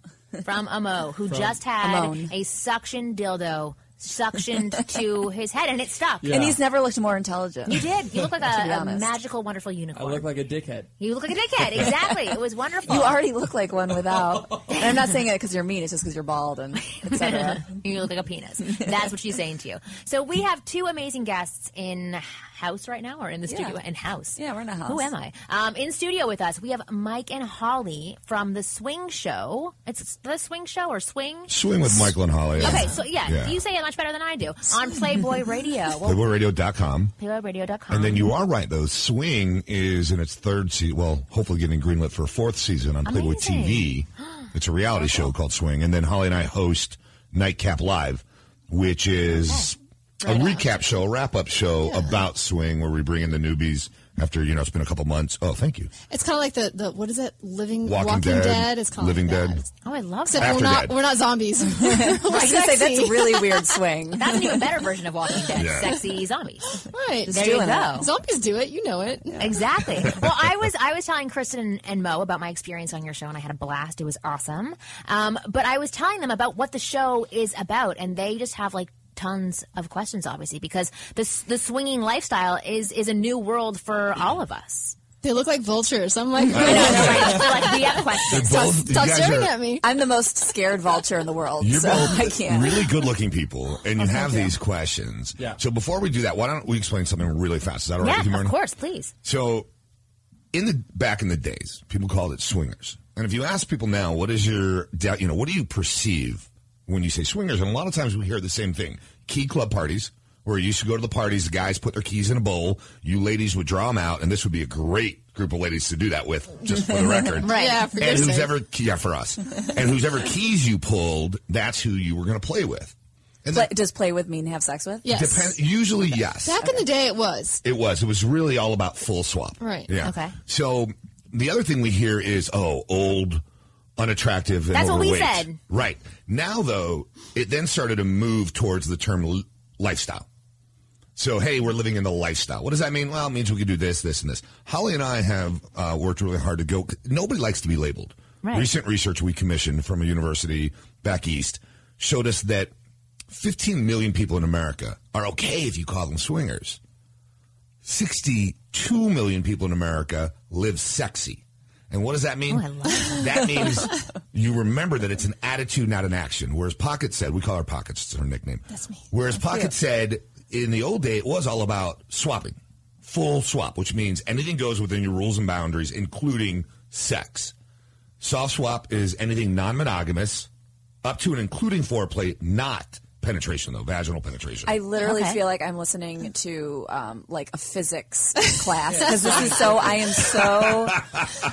From Amo, who From just had Amon. a suction dildo suctioned to his head and it stuck. And he's never looked more intelligent. You did. You look like To be a, a honest. magical, wonderful unicorn. like a dickhead. you look like a dickhead. Exactly. it was wonderful. You already look like one without. And I'm not saying it because you're mean. It's just because you're bald and etc. you look like a penis. That's what she's saying to you. So we have two amazing guests in house right now, or in the Yeah. studio in house. Yeah, we're in a house. Who am I? Um, in studio with us, we have Mike and Holly from the Swing Show. It's the Swing Show or Swing. Swing with Michael and Holly. Okay, so yeah, Yeah. you say it much better than I do on Playboy Radio. Well, Playboyradio.com. PlayboyRadio.com. And then you are right, though. Swing is in its third season. Well, hopefully getting greenlit for a fourth season on Playboy TV. It's a reality show called Swing. And then Holly and I host Nightcap Live, which is a recap show, a wrap up show about swing where we bring in the newbies after, you know, it's been a couple months. Oh, thank you. It's kind of like the, the what is it? Living Walking, Dead. Dead, It's called Living that. Dead. Oh, I love Except After we're not Dead. we're not zombies. We're I was gonna say that's sexy. a really weird swing. That's an even better version of Walking Dead. Yeah. Sexy zombies. Right. Just There you doing go. it. Zombies do it. You know it. Exactly. well, I was I was telling Kristen and, and Mo about my experience on your show, and I had a blast. It was awesome. Um, but I was telling them about what the show is about, and they just have like tons of questions, obviously, because this the swinging lifestyle is is a new world for all of us. They look like vultures. I'm like, Like we have questions. They're both- you guys are- me. I'm the most scared vulture in the world, You're so both I can't. really good looking people, and you Oh, have thank you. these questions. Yeah. So before we do that, why don't we explain something really fast? Is that all right yeah, with you, Myrna? of course, please. So, in the back in the days, people called it swingers. And if you ask people now, what is your doubt? You know, what do you perceive when you say swingers? And a lot of times we hear the same thing: key club parties, where you used to go to the parties, the guys put their keys in a bowl, you ladies would draw them out, and this would be a great group of ladies to do that with, just for the record. Right. Yeah, for your and who's sake. ever yeah for us, and who's ever keys you pulled, that's who you were going to play with. Play- does play with mean have sex with? Depend- usually, yes. Back in the day, it was. It was. It was really all about full swap. Right. Yeah. Okay. So the other thing we hear is, oh, old, unattractive, and That's what we overweight. said. Right. Now, though, it then started to move towards the term l- lifestyle. So, hey, we're living in the lifestyle. What does that mean? Well, it means we could do this, this, and this. Holly and I have uh, worked really hard to go. Nobody likes to be labeled. Right. Recent research we commissioned from a university back east showed us that 15 million people in America are okay if you call them swingers. 62 million people in America live sexy. And what does that Oh, mean? that means you remember that it's an attitude, not an action. Whereas Pocket said, we call her Pockets, it's her nickname. That's me. Whereas Pocket said, in the old day, it was all about swapping, full swap, which means anything goes within your rules and boundaries, including sex. Soft swap is anything non monogamous, up to and including foreplay, not penetration, though, vaginal penetration. I literally Okay. feel like I'm listening to um, like a physics class because this is so. I am so.